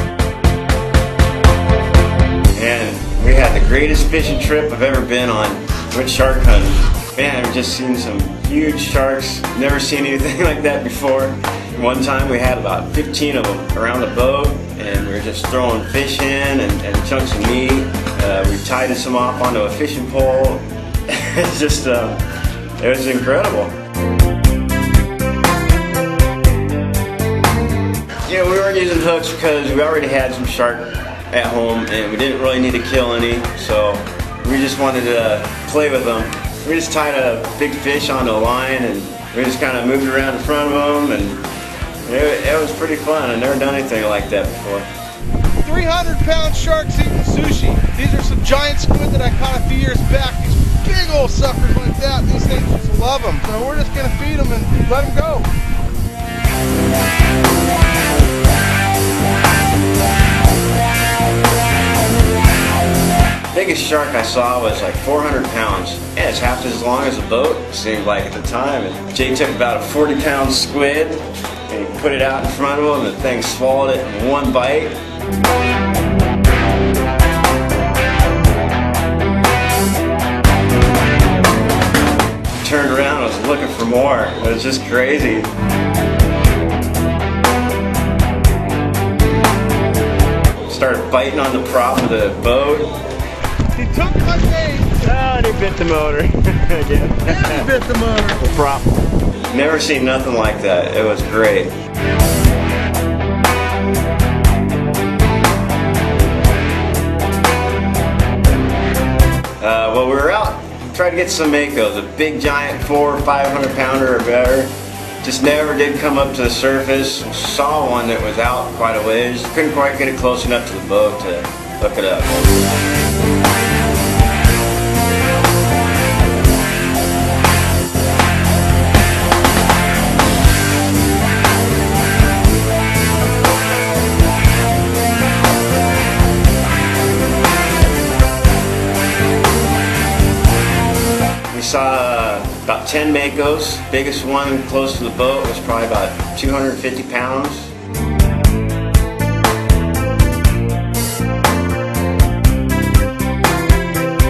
and we had the greatest fishing trip I've ever been on. Went shark hunting. Man, I've just seen some huge sharks. Never seen anything like that before. One time we had about 15 of them around the boat and we were just throwing fish in and, and chunks of meat. Uh, we tied some off onto a fishing pole. it's just, uh, it was incredible. Yeah, we weren't using hooks because we already had some shark at home and we didn't really need to kill any, so we just wanted to play with them. We just tied a big fish onto a line and we just kind of moved around in front of them and it, it was pretty fun. I've never done anything like that before. 300 pound sharks eating sushi. These are some giant squid that I caught a few years back. Big old suckers like that. These things just love them. So we're just gonna feed them and let them go. Biggest shark I saw was like 400 pounds. Yeah, it's half as long as a boat, seemed like at the time. And Jay took about a 40 pound squid and he put it out in front of him and the thing swallowed it in one bite. Was looking for more. It was just crazy. Started biting on the prop of the boat. He took my bait Oh, and he bit the motor again. and he bit the motor. The prop. Never seen nothing like that. It was great. Uh, well, we were out trying to get some Mako, the big giant four or five hundred pounder or better. Just never did come up to the surface. Saw one that was out quite a ways. Couldn't quite get it close enough to the boat to hook it up. Saw uh, about 10 Makos. Biggest one close to the boat was probably about 250 pounds.